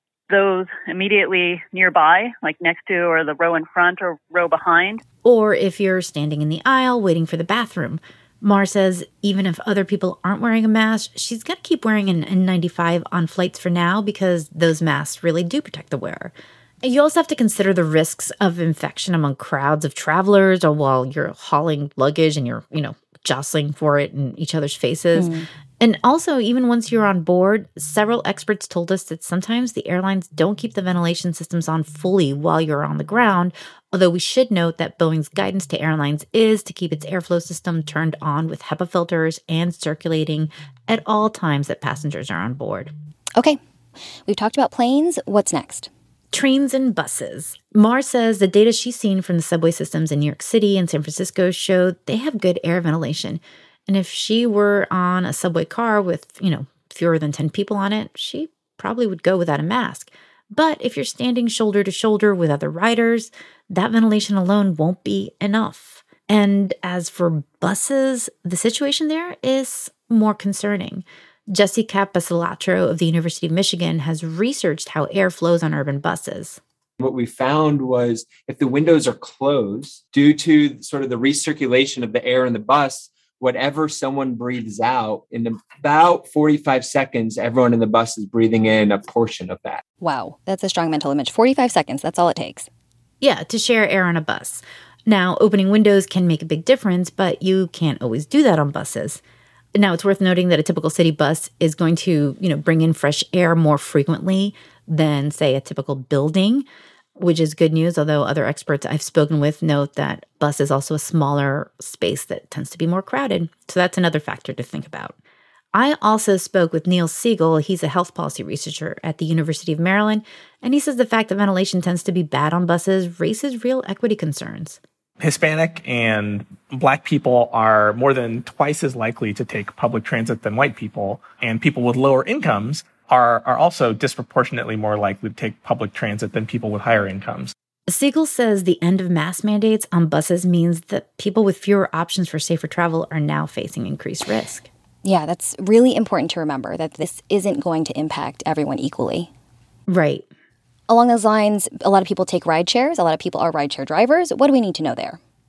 those immediately nearby, like next to or the row in front or row behind. Or if you're standing in the aisle waiting for the bathroom. Marr says even if other people aren't wearing a mask, she's going to keep wearing an N95 on flights for now because those masks really do protect the wearer. You also have to consider the risks of infection among crowds of travelers or while you're hauling luggage and you're, you know, jostling for it in each other's faces. Mm. And also, even once you're on board, several experts told us that sometimes the airlines don't keep the ventilation systems on fully while you're on the ground. Although we should note that Boeing's guidance to airlines is to keep its airflow system turned on with HEPA filters and circulating at all times that passengers are on board. Okay, we've talked about planes. What's next? Trains and buses. Marr says the data she's seen from the subway systems in New York City and San Francisco show they have good air ventilation. And if she were on a subway car with, you know, fewer than 10 people on it, she probably would go without a mask. But if you're standing shoulder to shoulder with other riders, that ventilation alone won't be enough. And as for buses, the situation there is more concerning. Jesse Capecelatro of the University of Michigan has researched how air flows on urban buses. What we found was if the windows are closed due to sort of the recirculation of the air in the bus, whatever someone breathes out in about 45 seconds everyone in the bus is breathing in a portion of that. Wow. That's a strong mental image. 45 seconds that's all it takes. Yeah to share air on a bus. Now opening windows can make a big difference but you can't always do that on buses. Now it's worth noting that a typical city bus is going to you know bring in fresh air more frequently than say a typical building which is good news, although other experts I've spoken with note that bus is also a smaller space that tends to be more crowded. So that's another factor to think about. I also spoke with Neil Sehgal. He's a health policy researcher at the University of Maryland, and he says the fact that ventilation tends to be bad on buses raises real equity concerns. Hispanic and black people are more than twice as likely to take public transit than white people, and people with lower incomes are, are also disproportionately more likely to take public transit than people with higher incomes. Sehgal says the end of mask mandates on buses means that people with fewer options for safer travel are now facing increased risk. Yeah, that's really important to remember that this isn't going to impact everyone equally. Right. Along those lines, a lot of people take ride shares, a lot of people are rideshare drivers. What do we need to know there?